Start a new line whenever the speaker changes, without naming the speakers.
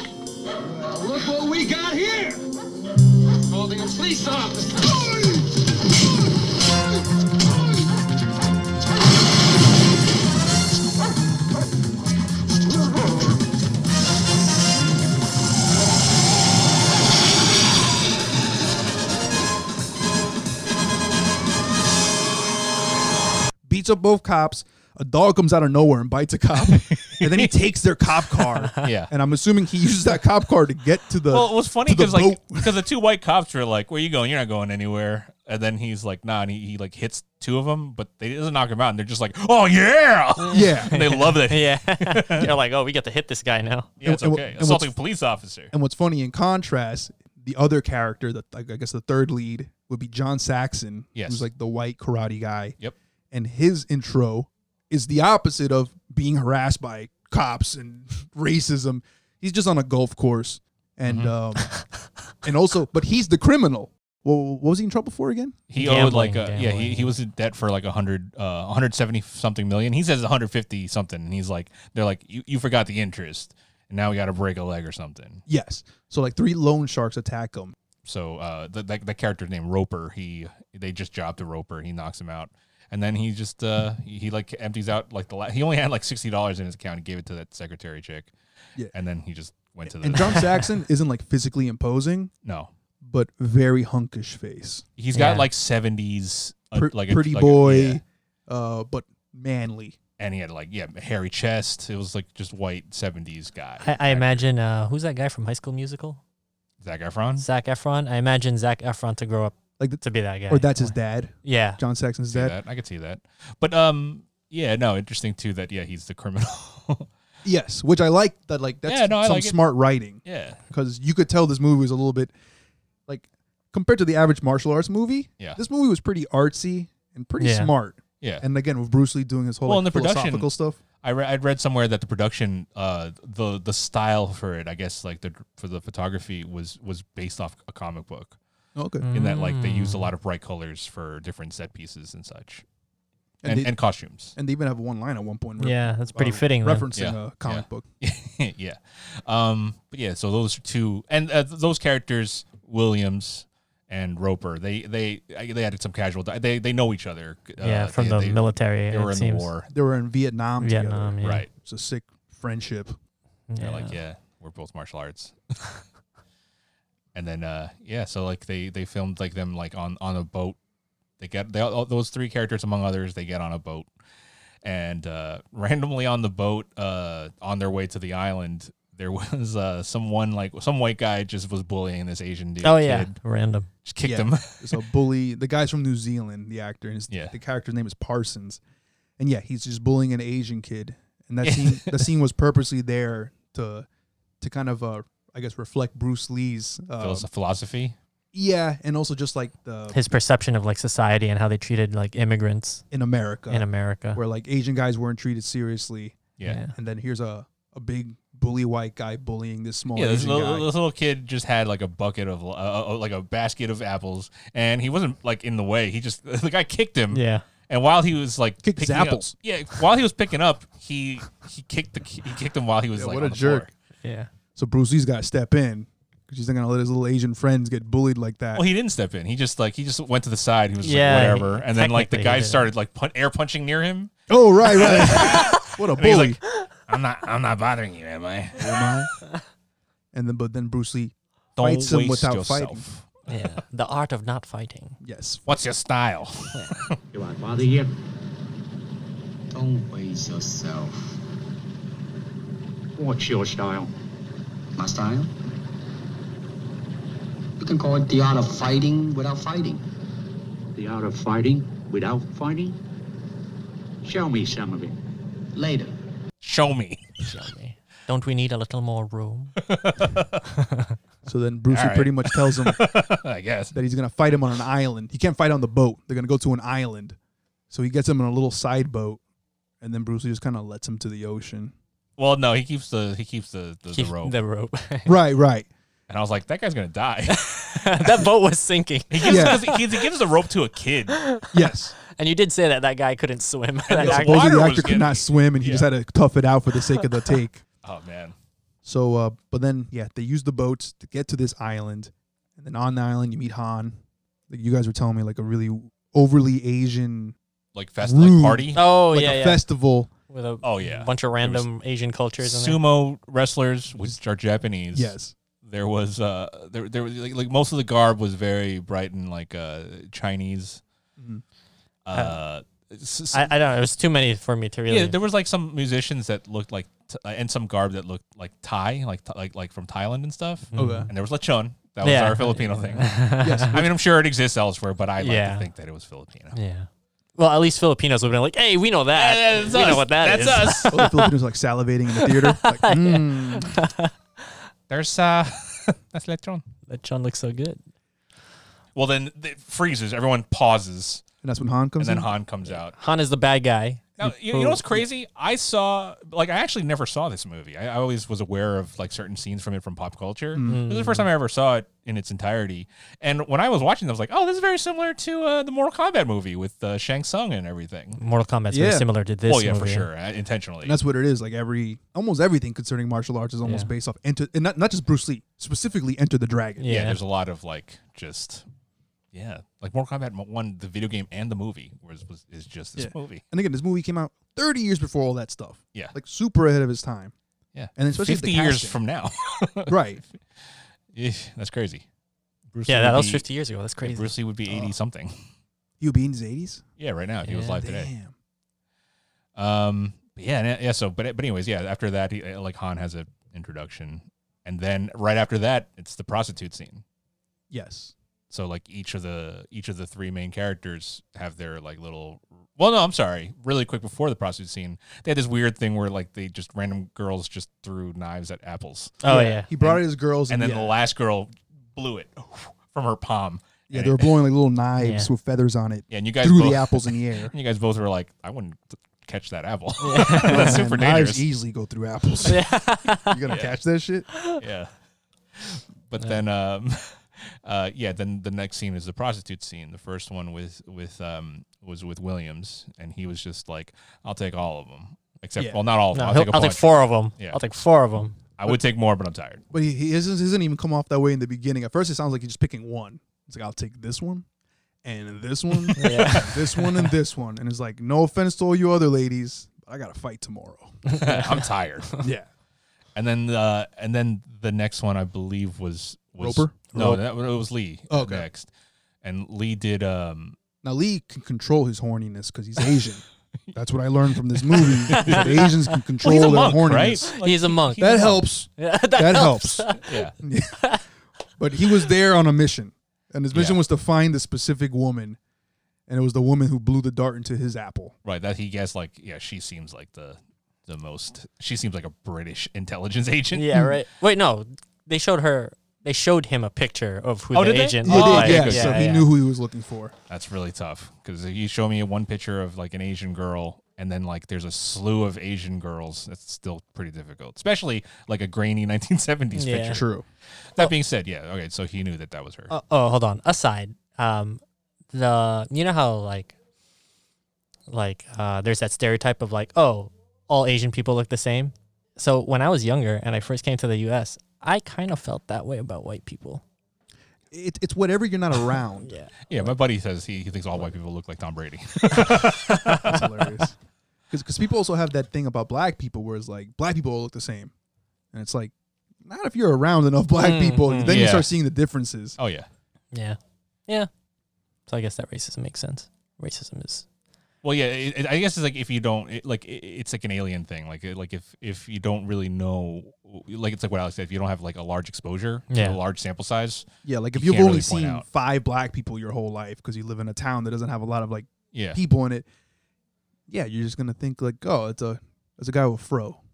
Now look what we got here! Holding a police officer.
Beats up both cops. A dog comes out of nowhere and bites a cop, and then he takes their cop car.
Yeah.
and I'm assuming he uses that cop car to get to the.
Well, it was funny
to the
because like
boat.
because the two white cops were like, "Where you going? You're not going anywhere." And then he's like, "Nah," and he, he like hits two of them, but they it doesn't knock him out, and they're just like, "Oh yeah!"
yeah,
and they love it. Yeah,
Yeah. They're like, oh, we got to hit this guy now.
it's
And- and-
okay.
and what's-
Assaulting a police officer.
And what's funny in contrast, the other character that like, I guess the third lead would be John Saxon,
Yes.
who's like the white karate guy.
Yep.
And his intro is the opposite of being harassed by cops and racism. He's just on a golf course, and
Mm-hmm.
um, and also, but he's the criminal. Well, what was he in trouble for again?
He owed
Gambling,
like a, yeah, he,
gambling.
he was in debt for like a hundred, uh, 170 something million. He says 150 something, and he's like, "They're like, you, you forgot the interest, and now we got to break a leg or something."
Yes. So like three loan sharks attack him.
So uh, the, that that character's name Roper. He they just job to Roper. He knocks him out, and then he just uh, he, he, like empties out like the la- he only had like sixty dollars in his account. He gave it to that secretary chick,
Yeah.
and then he just went to the
And John Saxon isn't like physically imposing,
no.
but very hunkish face,
He's got
Yeah.
like seventies uh,
Pre-
like
pretty
like
boy,
yeah.
uh, but manly.
and he had like yeah hairy chest. It was like just white seventies guy.
I, I imagine, uh, who's that guy from High School Musical?
Zac Efron.
Zach Efron. I imagine Zach Efron to grow up
Like the,
to be that guy.
Oh,
or that's his dad,
Yeah.
John Saxon's
See
dad.
that I could see that, but um yeah no interesting too that yeah he's the criminal.
Yes, which I like that. Like that's
Yeah, no, I
some
like it.
smart writing
yeah
because you could tell this movie was a little bit like compared to the average martial arts movie.
Yeah.
this movie was pretty artsy and pretty
Yeah.
smart.
yeah.
And again, with Bruce Lee doing his whole
Well,
like,
and the production-
philosophical stuff.
I re- I'd read somewhere that the production, uh, the the style for it, I guess, like the for the photography was was based off a comic book.
Oh, Okay,
In that, like they used a
Mm.
lot of bright colors for different set pieces and such,
and,
and and,
they, and,
costumes.
they even have one line at one point.
Yeah, that's pretty
uh,
um,
fitting. then.
Referencing
Yeah.
a comic
Yeah.
book.
yeah, um, but yeah. So those two and uh, th- those characters, Williams and Roper, they they I- they added some casual. di- They they know each other. Uh,
yeah, from
they-
the
they-
military.
They were
it
in
seems.
the war,
They were in Vietnam.
Vietnam.
Together.
Yeah.
right?
It's a sick friendship.
They're like, yeah, we're both martial arts. and then uh yeah, so like they they filmed like them like on on a boat. They get they all, those three characters among others, they get on a boat. And uh randomly on the boat uh on their way to the island, there was uh someone like some white guy just was bullying this Asian dude.
Oh yeah,
kid.
random.
Just kicked
Yeah.
him.
It's a bully. The guy's from New Zealand, the actor, and his,
Yeah.
the character's name is Parsons. And yeah, he's just bullying an Asian kid, and that scene that scene was purposely there to to kind of uh I guess reflect Bruce Lee's uh,
Philosoph- philosophy.
yeah, and also just like the
His perception of like society and how they treated like immigrants
in America,
in America.
where like Asian guys weren't treated seriously,
Yeah. yeah.
and then here's a a big bully white guy bullying this small
this
Asian
little,
guy.
this little kid just had like a bucket of, uh, uh, like a basket of apples, and he wasn't like in the way. He just, the guy kicked him.
Yeah.
And while he was like
Kicked his
picking up-
apples.
yeah. While he was picking up, he he kicked the he kicked him while he was
Yeah,
like
what
on
a
the floor.
jerk.
Yeah.
so Bruce Lee's got to step in because he's not gonna let his little Asian friends get bullied like that.
Well, Oh, he didn't step in. He just like he just went to the side. He was just,
Yeah,
like whatever, and then like the
technically he
guy
did.
started like pun- air punching near him.
oh right, right. what a
And he's
bully.
like, I'm not. I'm not bothering you, am I?
Am I? And then, but then Bruce Lee
Don't
Fights him
waste
without
yourself.
fighting.
Yeah, the art of not fighting.
Yes.
What's your style?
You won't bother you.
Don't waste yourself.
What's your style?
My style? You can call it the art of fighting without fighting.
The art of fighting without fighting? Show me some of it.
Later.
Show me.
Show me. Don't we need a little more room?
So then Bruce Lee
All right.
pretty much tells him that
I guess.
he's gonna fight him on an island. He can't fight on the boat. They're gonna go to an island. So he gets him in a little side boat, and then Bruce Lee just kind of lets him to the ocean.
Well, no, he keeps the he keeps the the,
Keep
the rope.
The rope.
Right. Right.
and I was like, that guy's gonna die.
that boat was sinking,
he, gives,
Yeah.
'cause he, he gives the rope to a kid.
Yes.
and you did say that that guy couldn't swim. That
it's water
guy-
Supposedly the
was
actor could
getting-
not swim, and he just had to tough it out for the sake of the take.
Oh man.
So, uh, but then, yeah, they use the boats to get to this island, and then on the island you meet Han. Like you guys were telling me, like a really overly Asian,
Like fest
Rude.
like party.
oh
like
yeah,
a
yeah.
festival.
With a
Oh, yeah.
bunch of random Asian cultures. In there.
Sumo wrestlers, which are Japanese.
Yes,
There was uh there there was like, like most of the garb was very bright and like uh Chinese.
Mhm.
Uh, s- s-
I, I don't know. It was too many for me to really.
Yeah, there was like some musicians that looked like t- uh, and some garb that looked like Thai, like th- like like from Thailand and stuff.
Mm.
Okay.
And there was lechon. That was
Mm-hmm. Yeah.
our Filipino thing.
yes.
I mean, I'm sure it exists elsewhere, but I like
Yeah.
to think that it was Filipino.
yeah. Well, at least Filipinos would have been like, "Hey, we know that.
Yeah, that's
we know
us.
what that is."
That's us.
All Oh, the Filipinos are, like salivating in the theater. Like, mm.
There's uh, that's lechon.
That John looks so good.
Well, then it freezes. Everyone pauses,
And that's when Han
and
comes
then
Mm-hmm.
in.
Han comes out.
Han is the bad guy.
Now, you, you know what's crazy? I saw like I actually never saw this movie. I, I always was aware of like certain scenes from it from pop culture.
Mm.
This is the first time I ever saw it in its entirety. And when I was watching, it, I was like, "Oh, this is very similar to uh, the Mortal Kombat movie with uh, Shang Tsung and everything."
Mortal Kombat's
Yeah.
very similar to this.
Well, yeah, for
movie.
sure, uh, intentionally.
And that's what it is. Like every, almost everything concerning martial arts is almost
Yeah.
based off enter, and not, not just Bruce Lee specifically Enter the Dragon.
yeah.
Yeah.
there's a lot of like just yeah, like Mortal Kombat one, the video game and the movie was, was is just this
Yeah.
movie.
And again, this movie came out 30 years before all that stuff.
Yeah.
like super ahead of his time.
Yeah,
And especially the
fifty years
casting.
from now,
Right.
Eh, that's crazy. Bruce
Yeah,
Lee
that
would
was
be-
50 years ago. That's
yeah,
crazy.
Bruce Lee would be
Oh.
eighty something.
He would be in his 80s.
Yeah, right now if he was
Yeah,
live today.
Damn.
Um, but yeah, and- yeah. So, but but anyways, yeah. After that, he, uh, like Han has a introduction, and then right after that, it's the prostitute scene.
Yes.
So like each of the each of the three main characters have their like little. Well, no, I'm sorry. Really quick before the prostitute scene, they had this weird thing where like they just random girls just threw knives at apples,
Oh yeah.
He brought his girls,
and then
yeah.
the last girl blew it from her palm.
Yeah,
And
they were
it-
blowing like little knives
Yeah.
with feathers on it
yeah, and you guys
through
both,
the apples in the air.
You guys both were like, I wouldn't catch that apple. That's super
Man, knives
dangerous.
easily go through apples. you gonna catch that shit?
yeah. But then, um, uh, yeah, then the next scene is the prostitute scene. The first one with with um was with Williams, and he was just like, "I'll take all of them, except
Yeah.
well, not all of
No,
them.
I'll,
I'll take a
I'll take
bunch.
four of them.
Yeah.
I'll take four of them.
I would take more, but I'm tired."
But he, he isn't, he doesn't even come off that way in the beginning. At first, it sounds like he's just picking one. It's like I'll take this one, and this one,
Yeah.
and this one, and this one. And it's like, no offense to all you other ladies, but I gotta fight tomorrow.
I'm tired.
yeah,
And then, uh, and then the next one I believe was, was
Roper?
No,
Rope.
that it was Lee.
Oh, okay.
Next, and Lee did um
Now Lee can control his horniness because he's Asian. That's what I learned from this movie. is that Asians can
well,
control
he's a
their
monk,
horniness.
right?
He's a monk.
That helps.
Yeah, that,
That
helps.
helps.
Yeah.
But he was there on a mission, and his mission
Yeah.
was to find the specific woman, and it was the woman who blew the dart into his apple.
Right. That he guessed like, yeah, she seems like the the most she seems like a British intelligence agent.
Yeah, right. Wait, no. They showed her. They showed him a picture of who
Oh,
the
did they?
agent.
They
Oh,
did,
looked like.
okay,
yeah,
good.
so
yeah,
he
yeah.
knew who he was looking for.
That's really tough. Because if you show me one picture of like an Asian girl and then like there's a slew of Asian girls, that's still pretty difficult. Especially like a grainy nineteen seventies
Yeah.
picture.
True.
That being said, yeah, okay, so he knew that that was her.
Uh, oh, hold on. Aside, um, the you know how like, like uh, there's that stereotype of like, oh, all Asian people look the same. So when I was younger and I first came to the U.S., I kind of felt that way about white people.
It, it's whatever you're not around.
Yeah.
yeah, my buddy says he, he thinks all white people look like Tom Brady.
That's hilarious. Because because people also have that thing about black people where it's like black people all look the same, and it's like not if you're around enough black people, then you
Mm, Yeah.
start seeing the differences.
Oh yeah.
Yeah. Yeah. So I guess that racism makes sense. Racism is
Well, yeah. It, it- I guess it's like if you don't it, like, it, it's like an alien thing. Like, it- like if if you don't really know, like it's like what Alex said. If you don't have like a large exposure,
Yeah.
a large sample size,
Yeah, like if
You
you have
can't
only
really point
seen
out.
five black people your whole life because you live in a town that doesn't have a lot of like
yeah,
people in it, yeah, you're just gonna think like, oh, it's a it's a guy with a fro.